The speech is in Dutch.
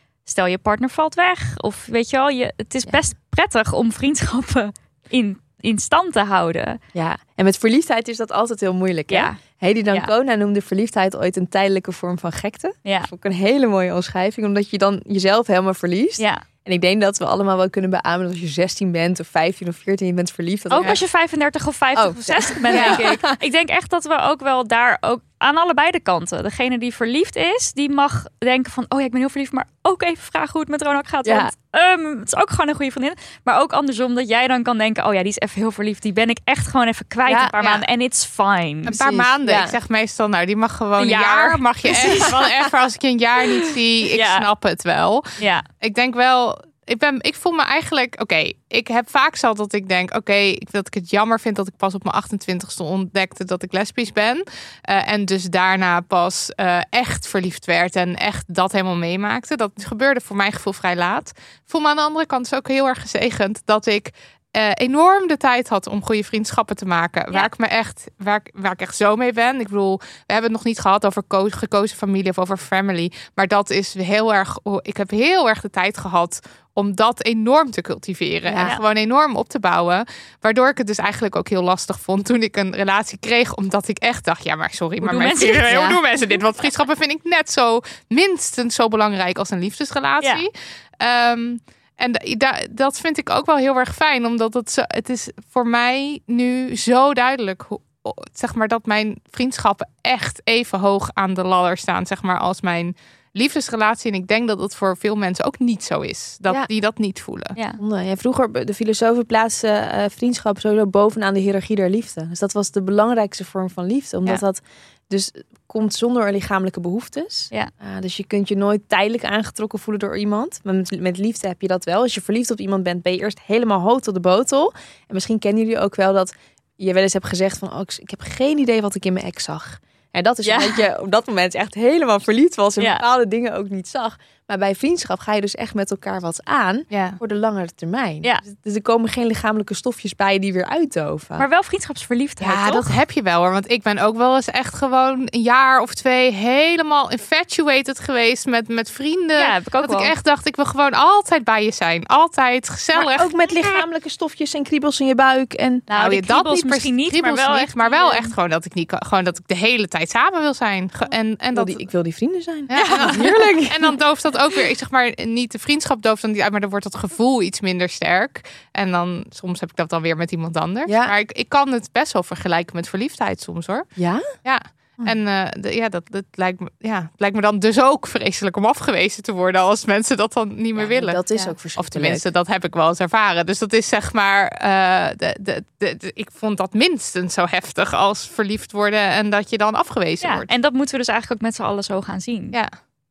stel je partner valt weg. Of weet je wel, je, het is Ja. best prettig om vriendschappen in, in stand te houden. Ja, en met verliefdheid is dat altijd heel moeilijk. Hè? Ja, Hedy Ja. Dancona noemde verliefdheid ooit een tijdelijke vorm van gekte. ja, Dat vond ik een hele mooie omschrijving, omdat je dan jezelf helemaal verliest. ja. En ik denk dat we allemaal wel kunnen beamen dat als je 16 bent of 15 of 14 je bent verliefd. Dat Ook als je 35 of 50 Oh, of 60 bent, denk ik. Ik denk echt dat we ook wel daar ook aan allebei de kanten. Degene die verliefd is, die mag denken van... oh ja, ik ben heel verliefd, maar ook even vragen hoe het met Ronald gaat. Ja. Want ehm, het is ook gewoon een goede vriendin. Maar ook andersom, dat jij dan kan denken... oh ja, die is even heel verliefd. Die ben ik echt gewoon even kwijt Ja, een paar ja. maanden. En it's fine. Een paar Precies, maanden. ja. Ik zeg meestal, nou, die mag gewoon Een een jaar. jaar. Mag je echt van even als ik je een jaar niet zie. Ik Ja. snap het wel. Ja, Ik denk wel. Ik, ben, ik voel me eigenlijk. Oké, ik heb vaak zo dat ik denk. Oké, dat ik het jammer vind dat ik pas op mijn 28ste ontdekte dat ik lesbisch ben. Eh, en dus daarna pas eh, echt verliefd werd en echt dat helemaal meemaakte. Dat gebeurde voor mijn gevoel vrij laat. Voel me aan de andere kant dus ook heel erg gezegend dat ik eh, enorm de tijd had om goede vriendschappen te maken. Ja. Waar ik me echt, waar, ik- waar ik echt zo mee ben. Ik bedoel, we hebben het nog niet gehad over ko- gekozen familie of over family. Maar dat is heel erg. Ik heb heel erg de tijd gehad om dat enorm te cultiveren. Ja. En gewoon enorm op te bouwen. Waardoor ik het dus eigenlijk ook heel lastig vond toen ik een relatie kreeg. Omdat ik echt dacht, ja, maar sorry, maar mijn mensen vrienden- dit? hoe doen mensen dit? Want vriendschappen vind ik net zo minstens zo belangrijk als een liefdesrelatie. Ehm, en da- da- dat vind ik ook wel heel erg fijn, omdat het, zo, het is voor mij nu zo duidelijk zeg maar, dat mijn vriendschappen echt even hoog aan de ladder staan, zeg maar, als mijn liefdesrelatie. En ik denk dat het voor veel mensen ook niet zo is, dat Ja. die dat niet voelen. ja. Vroeger, de filosofen plaatsten eh, vriendschap sowieso bovenaan de hiërarchie der liefde. Dus dat was de belangrijkste vorm van liefde. Omdat Ja. dat dus komt zonder lichamelijke behoeftes. Ja. Eh, dus je kunt je nooit tijdelijk aangetrokken voelen door iemand. Maar met, met liefde heb je dat wel. Als je verliefd op iemand bent, ben je eerst helemaal hoog tot de botel. En misschien kennen jullie ook wel dat je wel eens hebt gezegd van... Oh, ik- ik heb geen idee wat ik in mijn ex zag. En dat is Ja. omdat je op dat moment echt helemaal verliefd was... en bepaalde dingen ook niet zag. Maar bij vriendschap ga je dus echt met elkaar wat aan Ja. voor de langere termijn. Ja. Dus er komen geen lichamelijke stofjes bij die weer uitdoven. Maar wel vriendschapsverliefdheid, Ja, toch? dat heb je wel hoor. Want ik ben ook wel eens echt gewoon een jaar of twee helemaal infatuated geweest met, met vrienden. Ja, heb ik ook dat wel. ik echt dacht, ik wil gewoon altijd bij je zijn. Altijd gezellig. maar ook met lichamelijke stofjes en kriebels in je buik. En Nou, ja, kriebels per- misschien niet, maar wel niet, echt maar wel eh, echt gewoon dat ik niet kan- gewoon dat ik de hele tijd samen wil zijn. En, en ik, wil dat die, ik wil die vrienden zijn. Ja, en- Heerlijk. En dan dooft dat ook weer, ik zeg maar, niet de vriendschap dooft dan niet uit, maar dan wordt dat gevoel iets minder sterk. En dan soms heb ik dat dan weer met iemand anders. Ja. Maar ik, ik kan het best wel vergelijken met verliefdheid soms hoor. Ja? Ja. En eh, de- ja, dat, dat lijkt me, ja, het lijkt me dan dus ook vreselijk om afgewezen te worden als mensen dat dan niet meer Ja, willen. Dat is Ja. ook Of verschrikkelijk. tenminste, dat heb ik wel eens ervaren. Dus dat is zeg maar, eh, de, de, de, de- ik vond dat minstens zo heftig als verliefd worden en dat je dan afgewezen Ja, wordt. en dat moeten we dus eigenlijk ook met z'n allen zo gaan zien. Ja.